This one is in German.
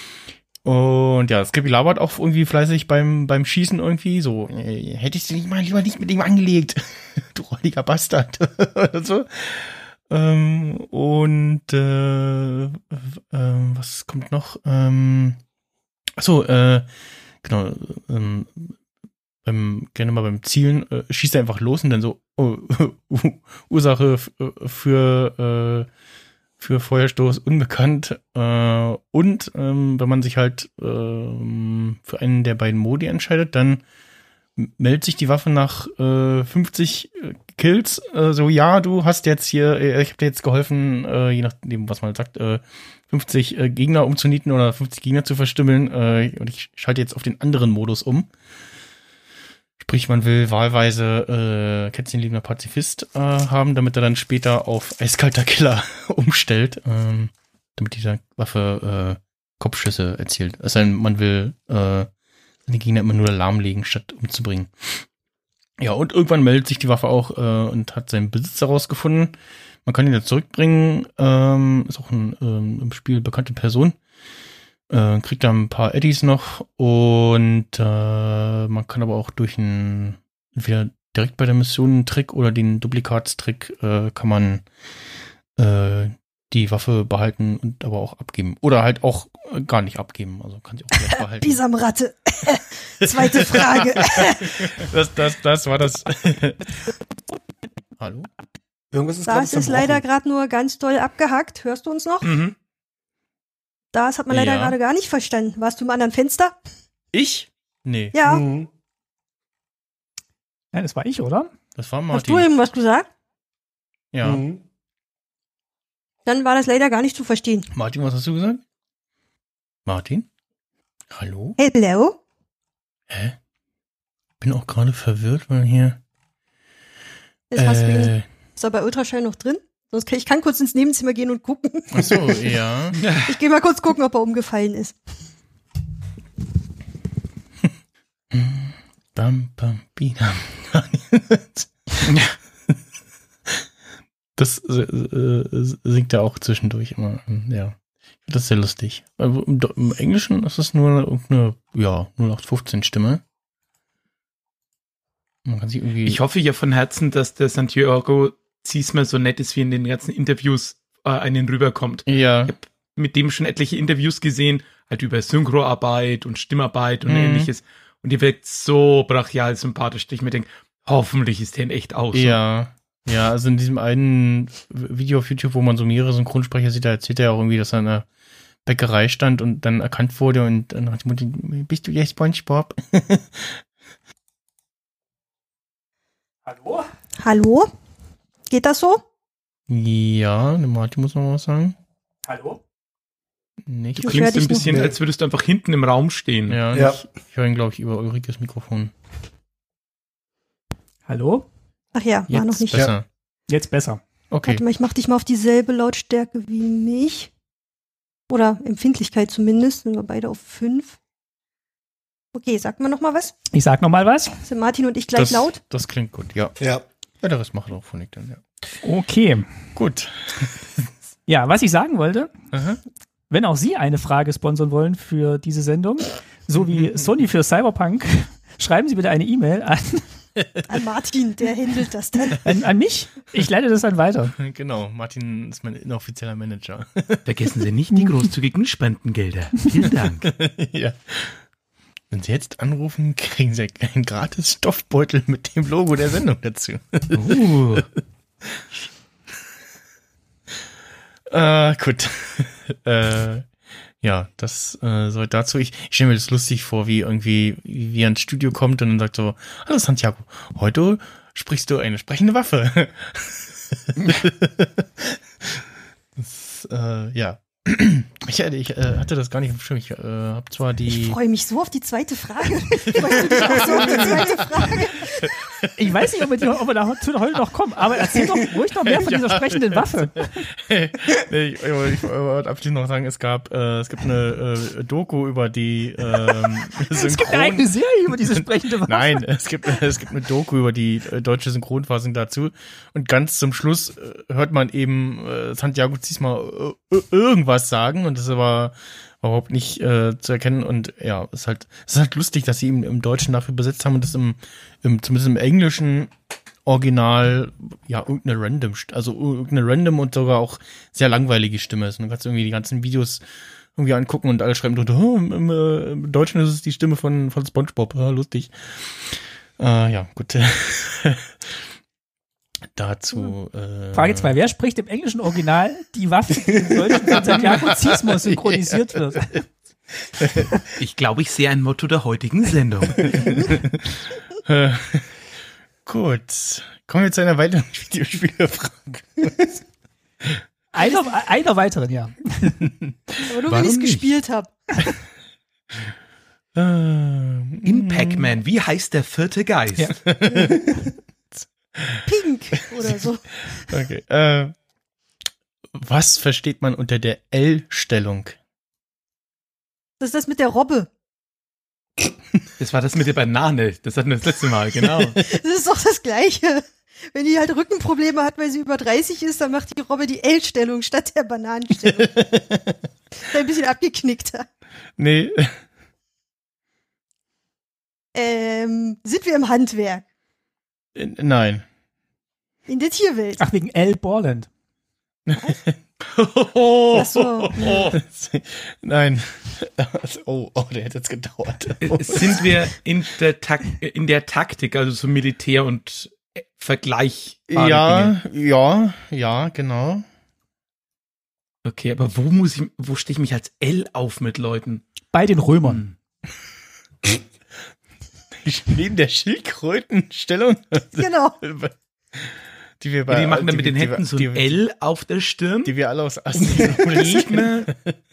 Und ja, Skippy labert auch irgendwie fleißig beim, beim Schießen irgendwie. So, äh, hätte ich sie nicht mal lieber nicht mit ihm angelegt. du räudiger Bastard. Oder so. Ähm, und äh, w- ähm, was kommt noch? Ähm, achso, äh, genau, ähm, beim, gerne mal beim Zielen äh, schießt er einfach los und dann so oh, Ursache f- äh, für äh, für Feuerstoß unbekannt. Äh, und ähm, wenn man sich halt ähm, für einen der beiden Modi entscheidet, dann m- meldet sich die Waffe nach äh, 50 Kills. Äh, so, ja, du hast jetzt hier, äh, ich habe dir jetzt geholfen, äh, je nachdem, was man halt sagt, äh, 50 äh, Gegner umzunieten oder 50 Gegner zu verstümmeln. Äh, und ich schalte jetzt auf den anderen Modus um. Sprich, man will wahlweise äh, Kätzchenliebender Pazifist äh, haben, damit er dann später auf eiskalter Killer umstellt, ähm, damit dieser Waffe äh, Kopfschüsse erzielt. Es sei denn, man will äh, die Gegner immer nur lahmlegen, statt umzubringen. Ja, und irgendwann meldet sich die Waffe auch äh, und hat seinen Besitzer rausgefunden. Man kann ihn dann zurückbringen. Ähm, ist auch ein ähm, im Spiel bekannte Person. Äh, kriegt da ein paar Eddies noch und äh, man kann aber auch durch einen, entweder direkt bei der Mission einen Trick oder den Duplikatstrick äh, kann man äh, die Waffe behalten und aber auch abgeben. Oder halt auch äh, gar nicht abgeben. Also kann sie auch gleich behalten. Pisamratte. Zweite Frage. Das, das, das war das. Hallo? Irgendwas ist da ist es leider verbrochen. gerade nur ganz doll abgehackt. Hörst du uns noch? Mhm. Das hat man leider Ja. gerade gar nicht verstanden. Warst du im anderen Fenster? Ich? Nee, Ja. Mhm. Nein, das war ich, oder? das war Hast du Martin. eben was gesagt? Ja. Mhm. Dann war das leider gar nicht zu verstehen. Martin, was hast du gesagt? Martin? Hallo? Hello? Hä? Bin auch gerade verwirrt, weil hier. Jetzt hast du ihn. äh, Ist er bei Ultraschall noch drin? Sonst kann ich kann kurz ins Nebenzimmer gehen und gucken. ach so, ja. Ich gehe mal kurz gucken, ob er umgefallen ist. Bam, bam, bidam. Das äh, äh, singt er auch zwischendurch immer. ähm, Ja. Das ist sehr lustig. Also Im Do- im Englischen ist es nur irgendeine, ja, 0815-Stimme. Man kann sich irgendwie. Ich hoffe ja von Herzen, dass der Santiago Ziesmer so nett ist, wie in den ganzen Interviews äh, einen rüberkommt. ja. Ich hab mit dem schon etliche Interviews gesehen, halt über Synchroarbeit und Stimmarbeit und Mhm. ähnliches. Und die wirkt so brachial sympathisch, dass ich mir denke, hoffentlich ist der in echt aus. Ja. Ja, also in diesem einen Video auf YouTube, wo man so mehrere Synchronsprecher sieht, da erzählt er ja auch irgendwie, dass er in einer Bäckerei stand und dann erkannt wurde und dann hat die Mutter, bist du der Spongebob? Hallo? Hallo? Geht das so? ja, der Martin muss noch was sagen. Hallo? Nicht? Du Ich hör klingst dich ein bisschen, noch. als würdest du einfach hinten im Raum stehen. Ja, Ja. Ich, ich höre ihn, glaube ich, über Ulrikes Mikrofon. Hallo? Ach ja, war noch Jetzt nicht. besser. Jetzt besser. Okay. Warte mal, ich mach dich mal auf dieselbe Lautstärke wie mich. Oder Empfindlichkeit zumindest. Sind wir beide auf fünf. Okay, sag mal noch mal was. Ich sag nochmal was. Sind Martin und ich gleich das, laut? Das klingt gut, ja. Ja. Ja, der Rest macht auch von ich dann, ja. Okay. Gut. Ja, was ich sagen wollte, Aha. wenn auch Sie eine Frage sponsern wollen für diese Sendung, so wie Sony für Cyberpunk, schreiben Sie bitte eine E-Mail an, An Ah, Martin, der händelt das dann. an, an mich. Ich leite das dann weiter. Genau, Martin ist mein inoffizieller Manager. Vergessen Sie nicht die großzügigen Spendengelder. Vielen Dank. ja. Wenn Sie jetzt anrufen, kriegen Sie einen gratis Stoffbeutel mit dem Logo der Sendung dazu. Uh, äh, gut. äh, ja, das äh, soll dazu. Ich, ich stelle mir das lustig vor, wie irgendwie, wie er ins Studio kommt und dann sagt so, hallo Santiago, heute sprichst du eine sprechende Waffe. das das, äh, ja. Ich, hätte- ich äh, hatte das gar nicht im Schirm. Ich äh, habe zwar Ich die. freue mich so auf die zweite Frage. Freust du dich auch so auf die zweite Frage? Ich weiß nicht, ob wir, die, ob wir dazu heute noch kommen, aber erzähl doch ruhig noch mehr von dieser sprechenden Waffe. nee, ich, ich wollte abschließend noch sagen, es gab, äh, es gibt eine äh, Doku über die ähm, Es gibt eine eigene Synchron. Serie über diese sprechende Waffe. Nein, es gibt, es gibt eine Doku über die äh, deutsche Synchronfassung dazu. Und ganz zum Schluss äh, hört man eben äh, Santiago diesmal äh, äh, irgendwas sagen und das war überhaupt nicht äh, zu erkennen. Und ja, es ist halt, es ist halt lustig, dass sie ihn im Deutschen dafür besetzt haben und das im, im zumindest im Englischen Original, ja, irgendeine random, St- also irgendeine random und sogar auch sehr langweilige Stimme ist. Und du kannst irgendwie die ganzen Videos irgendwie angucken und alle schreiben drunter, oh, im, im, äh, im Deutschen ist es die Stimme von, von Spongebob, ja, lustig. Äh, ja, gut. Dazu. Äh, Frage 2. Wer spricht im englischen Original die Waffe, die im deutschen von Santiago Zismo synchronisiert wird? Ich glaube, ich sehe ein Motto der heutigen Sendung. Gut. Kommen wir zu einer weiteren Videospielfrage. Einer, einer weiteren, ja. Aber Warum nur wenn ich es nicht? gespielt habe. Ähm, In Pac-Man, wie heißt der vierte Geist? Ja. Pink oder so. okay. Äh, was versteht man unter der L-Stellung? Das ist das mit der Robbe. Das war das mit der Banane. Das hatten wir das letzte Mal, genau. Das ist doch das Gleiche. Wenn die halt Rückenprobleme hat, weil sie über 30 ist, dann macht die Robbe die L-Stellung statt der Bananenstellung. ist ein bisschen abgeknickter. Nee. Ähm, sind wir im Handwerk? Äh, Nein. In der Tierwelt? Ach, wegen L. Borland. Ach so. Nein. Oh, oh, der hätte jetzt gedauert. Sind wir in der, Tak in der Taktik, also zum Militär und äh, vergleichbare Dinge? ja, ja, ja, genau. Okay, aber wo muss ich, wo stehe ich mich als L auf mit Leuten? Bei den Römern. Hm. Neben der Schildkrötenstellung, Genau. die wir Ja, bei die machen dann mit den die- Händen so ein die, L auf der Stirn. die wir alle aus Asien Gegner.